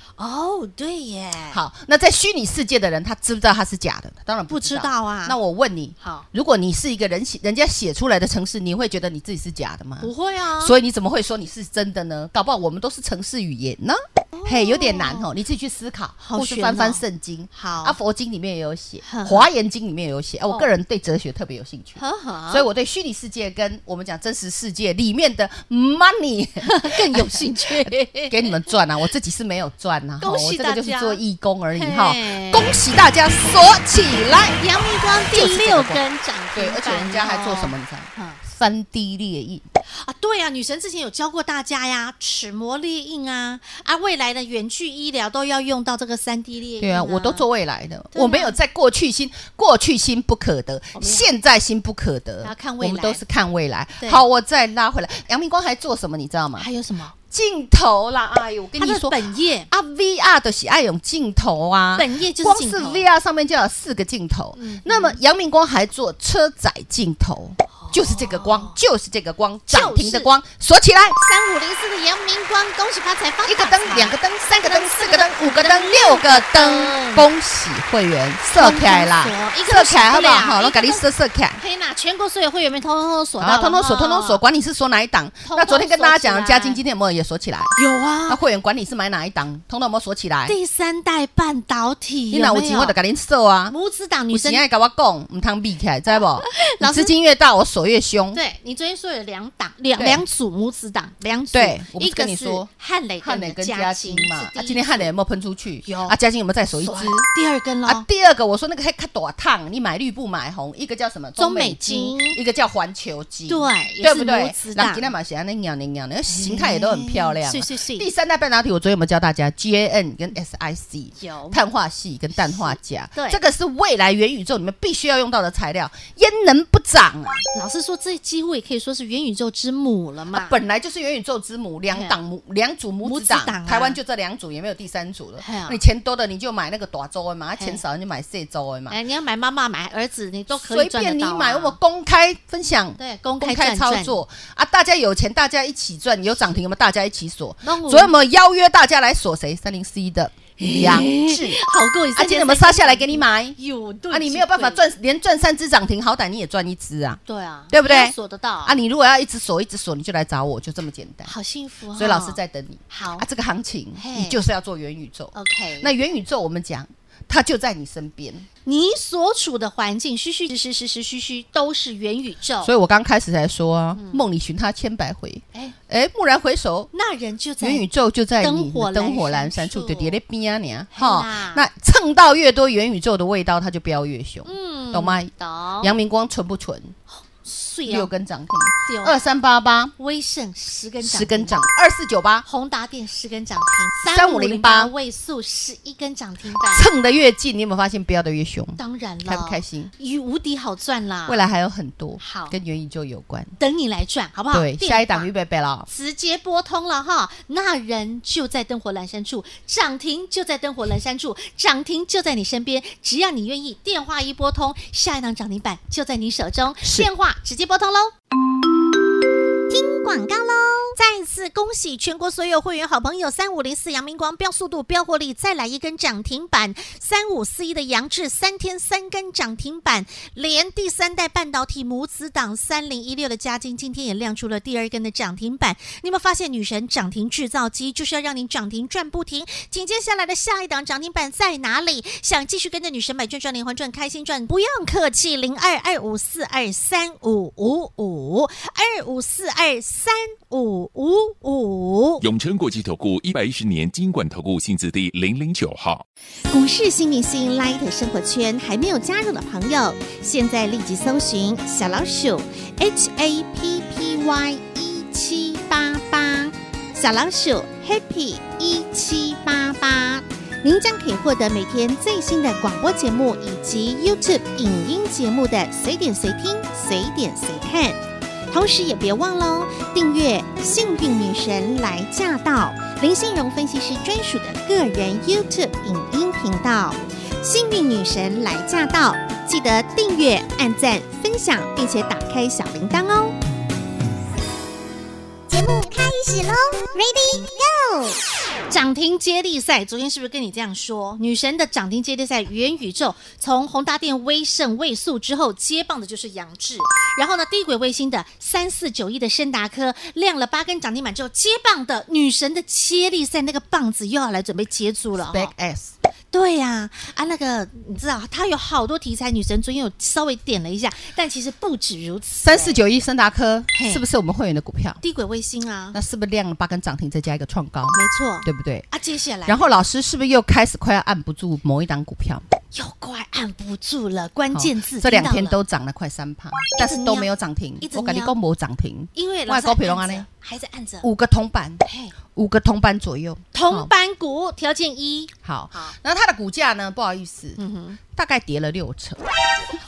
哦，对耶，好，那在虚拟世界的人，他知不知道他是假的？当然不不知知道。道啊，那我问你，好如果你是一个人写人家写出来的城市，你会觉得你自己是假的吗？不会啊，所以你怎么会说你是真的呢？搞不好我们都是城市语言呢。嘿，有点难哦，你自己去思考，好或是玄翻翻哦圣经。好啊，佛经里面也有写，呵呵华严经里面也有写。啊，我哦个人对哲学特别有兴趣。呵呵，所以我对虚拟世界跟我们讲真实世界里面的 money 更有兴 趣。给你们赚啊，我自己是没有赚啊，恭喜我这个就是大家做义工而已哈嘿。恭喜大家锁起来，阳明光第六根涨停板哦对，而且人家还做什么？你知道吗？嗯三 D 列印，啊，对啊，女神之前有教过大家呀，齿模列印啊，啊，未来的远距医疗都要用到这个三 D 列印、对啊，我都做。未来的，对啊我没有在过去心，过去心不可得，我们要现在心不可得要看未来我们都是看未来对。好，我再拉回来，杨明光还做什么？你知道吗？还有什么？镜头啦，哎呦，我跟它你的说。本业，啊，VR 的喜爱用镜头啊，本业就是光镜是头。 VR 上面就有四个镜头。嗯那么杨明光还做车载镜头，就是这个哦光，就是这个光，涨停的光，锁起来，三五零四的阳明光，恭喜发财发大财！一个灯，两个灯，啊三个灯，四个灯，五个灯，六个灯灯，恭喜会员射起来啦通通锁一！个射都起来好不少不了好？好，一个我给你都射射起来。黑娜，全国所有会员们通通都锁到然了后哈，啊通通锁，通通锁，管你是锁哪一档。通通那昨天跟大家讲锁，起来嘉金今天有没有也锁起来？有那啊，会员管你是买哪一档，通通有没有锁起来？第三代半导体，你哪有没钱我就给你射啊！母子档女有生钱爱跟我讲，唔通避起来，知 不？你老师资金越大，我锁越凶。对你昨天说有两档，两对两组母子档，两组，对我不一是跟个你是说汉磊汉磊跟跟嘉嘉金金嘛，是啊，第一今天汉磊有没有喷出去？有啊，嘉金有没有再锁一锁支？第二根啊喽，，第二个我说那个黑卡朵烫，你买绿不买红，一个叫什么？中美金一个叫环球金，对也对是母不对子？档那今天嘛，那鸟那鸟，那哎个形态也都很漂亮啊。是是是第三代半导体，我昨天有没有教大家 GAN 跟 SiC？有碳化系跟氮化镓，哦对这个是未来元宇宙里面必须要用到的材料，焉能不涨啊？老师说这几乎也可以说是元宇宙之母了嘛，啊本来就是元宇宙之母，两档母两组母子母子档档，啊台湾就这两组，也没有第三组了嘿啊。你钱多的你就买那个大周的嘛，啊嘿钱少的你就买四周的嘛，哎，你要买妈妈买儿子，你都可以随赚得便你到啊买，我公开分享。对公公开开赚操赚，作啊！大家有钱，大家一起赚。有涨停，我们大家一起锁。弄昨天我们邀约大家来锁谁？三零四一的杨志， 好过瘾，啊，今天我们杀下来给 你买有对啊！你没有办法，赚，连赚三只涨停，好歹你也赚一只啊！对啊，对不对要锁得到啊，，你如果要一直锁，一直锁，你就来找我，就这么简单。好幸福哦，所以老师在等你。好啊，这个行情哦嘿你就是要做元宇宙。 OK，那元宇宙我们讲，它就在你身边，你所处的环境虚虚实实实实虚虚都是元宇宙所，以我刚开始才说啊，梦里寻他千百回，嗯哎，哎，蓦然回首。那人就在元宇宙就在你灯火的灯火阑阑珊珊处哎处，就叠在边啊你啊，嘿啦哈，那蹭到越多元宇宙的味道，它就飙越凶，嗯懂吗？懂，阳明光纯不纯？碎六哦，根涨对停，二三八八威盛十根涨停，十根涨，二四九八宏达电十根涨停， 3508位数十一根涨停板，蹭的越近，你有没有发现飙的越凶？当然了，开不开心？与无敌好赚啦！未来还有很多啊好啊跟元宇宙有关。等你来赚，好不好？对，电下一档话预备备了。哦直接拨通了哈，那人就在灯火阑珊处，涨停就在灯火阑珊处，涨停就在你身边，只要你愿意，电话一拨通，下一档涨停板就在你手中，是电话直接拨通喽。听广告喽！再次恭喜全国所有会员好朋友，三五零四阳明光标速度、标获利，再来一根涨停板；三五四一的杨志，三天三根涨停板，连第三代半导体母子档三零一六的嘉金，今天也亮出了第二根的涨停板。你有没有发现女神涨停制造机就是要让你涨停赚不停？紧接下来的下一档涨停板在哪里？想继续跟着女神买赚赚连环赚开心赚，不用客气，零二二五四二三五五五二五四二三五五五。永诚国际投顾一百一十年金管投顾新字第零零九号，股市新明星 Light 生活圈还没有加入的朋友，现在立即搜寻小老鼠 HAPPY 一七八八，小老鼠 Happy 一七八八，您将可以获得每天最新的广播节目以及 YouTube 影音节目的随点随听、随点随看。同时也别忘喽，订阅《幸运女神来驾到》林信荣分析师专属的个人 YouTube 影音频道《幸运女神来驾到》，记得订阅、按赞、分享，并且打开小铃铛哦。节目开始喽，Ready Go！涨停接力赛，昨天是不是跟你这样说？女神的涨停接力赛，元宇宙从宏达电、威盛、位素之后接棒的就是杨志，然后呢，低轨卫星的三四九一的深达科亮了八根涨停板之后接棒的女神的接力赛，那个棒子又要来准备接住了、 Back 哦。 S 对呀、啊，那个你知道，它有好多题材，女神昨天有稍微点了一下，但其实不止如此。三四九一森达科嘿是不是我们会员的股票？低轨卫星啊，那是不是亮了八根涨停，再加一个创高，没错。嗯对不对？啊，接下来然后老师是不是又开始快要按不住某一档股票？又快按不住了，关键字、哦这两听天到了都涨了快三趴，但是都没有涨停一直。嗯我跟你喵讲，没涨停，因为外国股皮龙啊呢还在按着。五个铜板，嘿，五个铜板左右。铜哦板股条件一，好好，然后它的股价呢？不好意思，嗯哼，大概跌了六成。